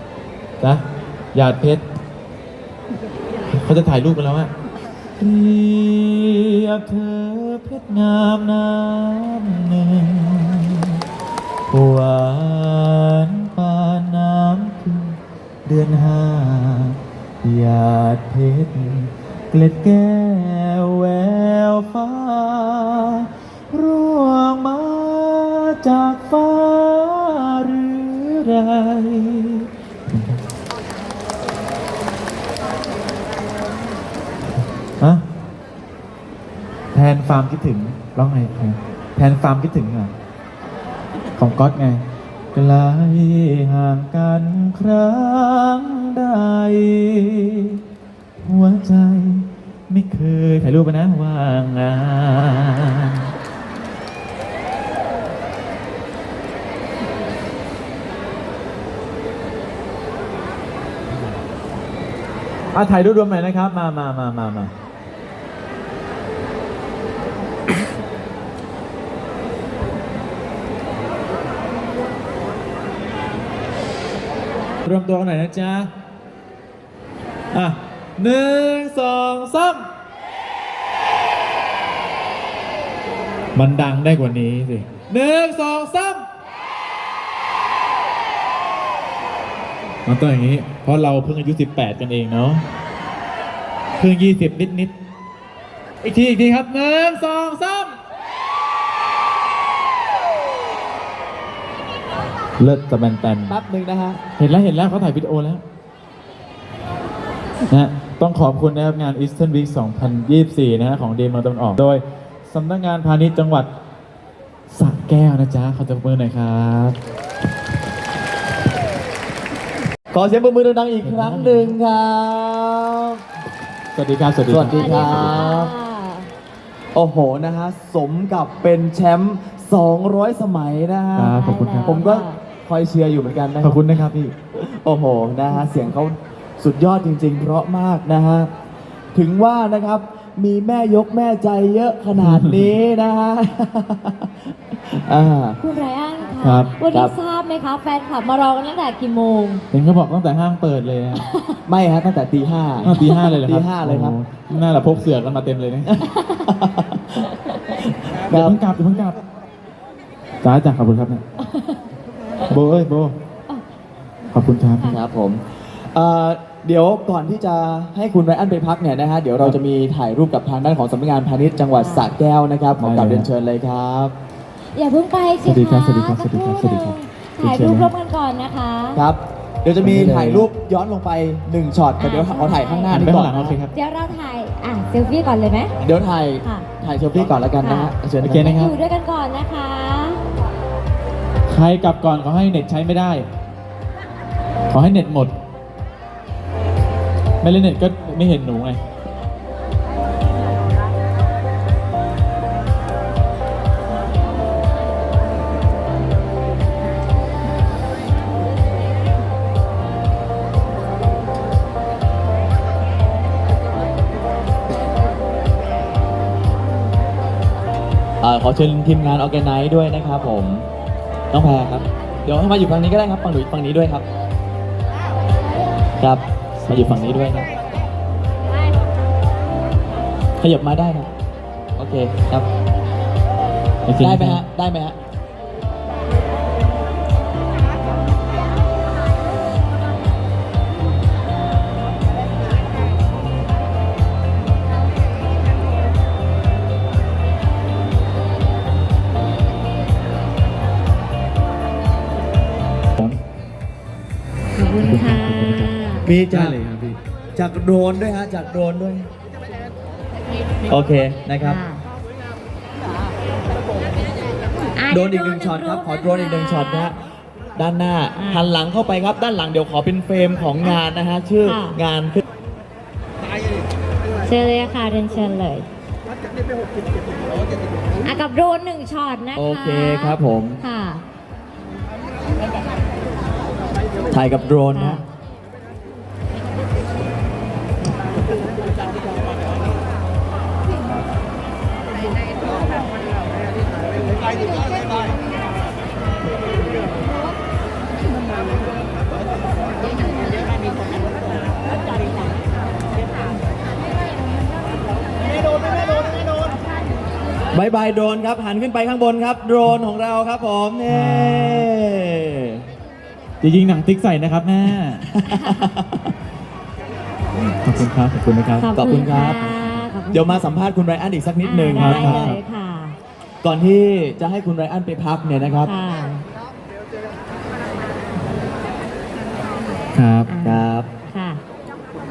นะหยาดเพชรเขาจะถ่ายรูปกันแล้วอะเรียกเธอเพชรงามน้ำหนึ่งหวานปานน้ำพึ่งเดือนห้า หยาดเพชรเกล็ดแก้วแววฟ้า ร่วงมาจากฟ้าหรือไรฮะแทนฟาร์มคิดถึงร้องไงแทนแทนฟาร์มคิดถึงอะของก๊อตไงไกลห่างกันครั้ง ใด หัวใจไม่เคยถ่ายรูปไปนะว่างงานอะถ่ายรูปรวมหน่อยนะครับ มามามามามารวมตัวกันหน่อยนะจ๊ะ อะหนึ่งสองสามมันดังได้กว่านี้สิหนึ่งสองสามมันต้องอย่างนี้ เพราะเราเพิ่งอายุ18กันเองเนาะเพิ่ง20นิดนิดๆอีกที อีกทีครับหนึ่งสองสามเลิศตะแบนแตนแป๊บหนึ่งนะฮะ เห็นแล้วเห็นแล้วเขาถ่ายวิดีโอแล้ว นะฮะต้องขอบคุณนะครับงาน Eastern Week 2024 นะฮะของเดมตะวันออก โดยสำนักงานพาณิชย์จังหวัดสระแก้วนะจ๊ะขอจับมือหน่อยครับ ขอเสียงปรบมือดังๆอีกครั้งหนึ่งครับ สวัสดีครับ สวัสดีสควัรัสบดีครั บ โอ้โหนะฮะสมกับเป็นแชมป์200 สมัยนะฮะครับขอบคุณครับ ผมก็คอยเชียร์อยู่เหมือนกันนะขอบคุณนะครับพี่ โอ้โหนะฮะเสียงเขา สุดยอดจริง ๆ เพราะมากนะฮะ ถึงว่านะครับมีแม่ยกแม่ใจเยอะขนาดนี้นะฮะ อ่า คุณไรอันครัคะบวันครันี้บ ทราบไหมคะ แฟนคลับมารอกันตั้งแต่กี่โมง เห็นเขาบอกตั้งแต่ห้างเปิดเลยฮะไม่ฮะตั้งแต่ตีห้าอ้าวตีห้าเลยเหรอครับตีห้าเลยครับ โอ้โหน่าละพกเสือกันมาเต็มเลยนะคเดี๋ยวรับ เพิ่งกลับเดี๋ยวเพิ่งกลับจ้าจ้าขอบคุณครับเนี่ยโบเอ้ยโบขอบคุณครับ ครับผมเอ่อ เดี๋ยวก่อนที่จะให้คุณไรอันไปพักเนี่ยนะฮะเดี๋ยวเราจะมีถ่ายรูปกับทางด้านของสำนักงานพาณิชย์จังหวัดสระแก้วนะครับขอกลับได้เลยเรียนเชิญเลยครับ อย่าเพิ่งไปสิสวัสดีครับคะสวัสดีครับสวัสดีครับสวัสดีครับ ถ่ายรูปร่วมกันก่อนนะคะ ครับเดี๋ยวจะมีถ่ายรูปย้อนลงไปหนึ่งช็อตแต่เดี๋ยวขอถ่ายข้างหน้าหันนี้ไปก่ข้าองนหลังโอเคครับเดี๋ยวเราถ่ายอะเซลฟี่ก่อนเลยไหม เดี๋ยวถ่ายค่ะถ่ายเซลฟี่ก่อนแล้วกันนะฮะเชิญโอนะเคคนะรับครับอยู่ด้วยกันก่อนนะคะ ใครกลับก่อนขอให้เน็ตใช้ไม่ได้ ขอให้เน็ตหมด ไม่เล่นเน็ตก็ไม่เห็นหนูไงเอ่อขอเชิญทีมงานออแกไนซ์ด้วยนะครับผมน้องแพรครับ เดี๋ยวให้มาอยู่ฝั่งนี้ก็ได้ครับฝั่งหนูฝั่งนี้ด้วยครับ ครับ มาอยู่ฝั่งนี้ด้วยครับขยับมาได้ครับ โอเคครับโอเคได้ไหมครัฮะบได้ไหมฮะ ขอบคุณค่ะ มีจากได้เลยครับพี่ จากโดรนด้วยฮะจากโดรนด้วย โอเคนะครับอะโดรนอีกหนึ่งช็อตครับขอโดรนอีกหนึ่งช็อตนะฮะด้านหน้าอะหันหลังเข้าไปครับ ด้านหลังเดี๋ยวขอเป็นเฟรมของงานนะฮะชื่อค่ะงานขึ้น เชิญเลยค่ะเรียนเชิญเลยอะกับโดรนหนึ่งช็อตนะคะโอเคครับผม ค่ะ ถ่ายกับโดรนนะค่ะ บายบายโดรนครับ หันขึ้นไปข้างบนครับ โดรนของเราครับผมนี่จะยิงหนังติ๊กใส่นะครับแม่ ขอบคุณครับ ขอบคุณนะครับ ขอบคุณครับขอบคุณเดี๋ยวมาสัมภาษณ์คุณไรอันอีกสักนิดหนึ่งอ่านะคได้รับเลยค่ะ ก่อนที่จะให้คุณไรอันไปพักเนี่ยนะครับ ค่ะ ครับครับ ค่ะ